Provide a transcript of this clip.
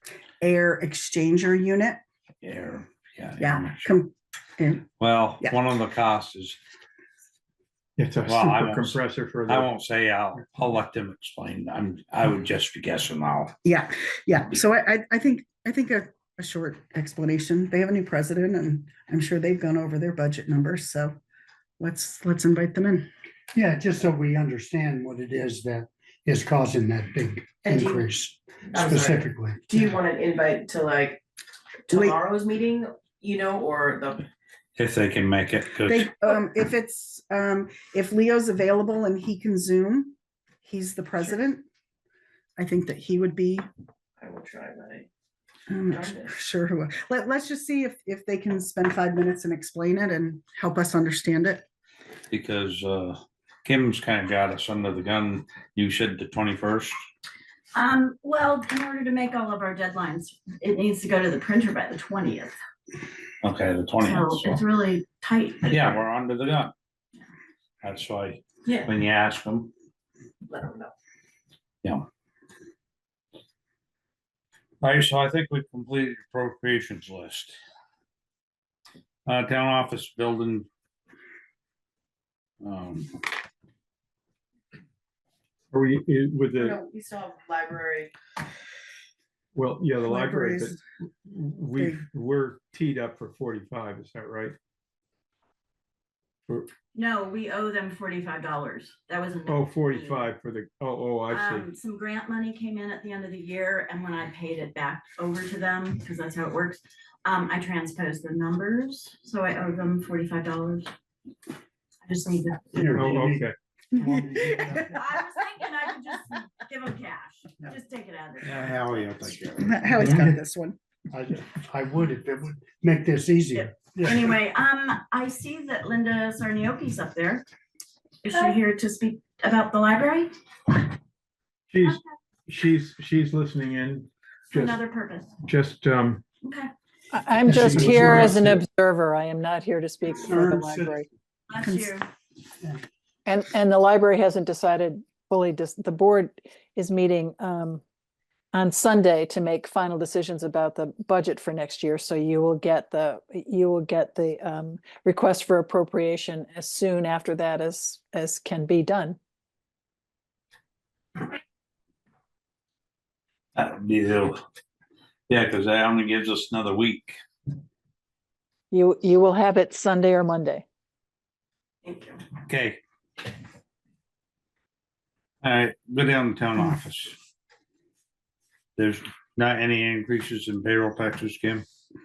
air exchanger unit. Air, yeah. Yeah. air. com- Well, Yeah. one of the costs is, It's a Well, I super won't- compressor for I the, won't say, I'll, I'll let them explain. I'm, I Mm. would just be guessing now. Yeah, yeah. So I, I, I think, I think a, a short explanation. They have a new president and I'm sure they've gone over their budget numbers. So let's, let's invite them in. Yeah, just so we understand what it is that is causing that big And do you- increase I'm sorry. specifically. Do you want an invite to like Wait. tomorrow's meeting, you know, or the, If they can make it, 'cause They, um, if it's, um, if Leo's available and he can Zoom, he's the president. I think that he would be, I will try my. I'm not Got it. sure who, let, let's just see if, if they can spend five minutes and explain it and help us understand it. because, uh, Kim's kind of got us under the gun. You said the twenty-first. Um, well, in order to make all of our deadlines, it needs to go to the printer by the twentieth. Okay, Oh, the So twentieth. it's really tight. Yeah, we're under the gun. That's why, Yeah. when you ask them, Let them know. all right, so I think we've completed appropriations list. Uh, town office building. Um, are we, i- with the, No, we still have library. well, yeah, the library, but Libraries, we, big. we're teed up for forty-five, is that right? No, we owe them forty-five dollars. That was. another Oh, fee. 45 for the, oh, oh, I see. Um, some grant money came in at the end of the year and when I paid it back over to them, because that's how it works, um, I transposed the numbers, so I owe them forty-five dollars. I just need to. Oh, okay. I was thinking I could just give them cash, just take it out of there. Howie, I Howie's got this one. I would if it would make this easier. Anyway, um, I see that Linda Sarniocchi's up there. Is she here to speak about the library? She's, she's, she's listening in, For just, Another purpose. just, um, Okay. I- I'm Yes, she just was here as an arrested. observer. I am not here to speak for the Concerned citizen. library. Bless Cons- you. And, and the library hasn't decided fully, dis- the board is meeting um, on Sunday to make final decisions about the budget for next year. So you will get the, you will get the um, request for appropriation as soon after that as, as can be done. that would be the, yeah, because that only gives us another week. You, you will have it Sunday or Monday. Thank you. Okay. All right, go down to town office. There's not any increases in payroll taxes, Kim?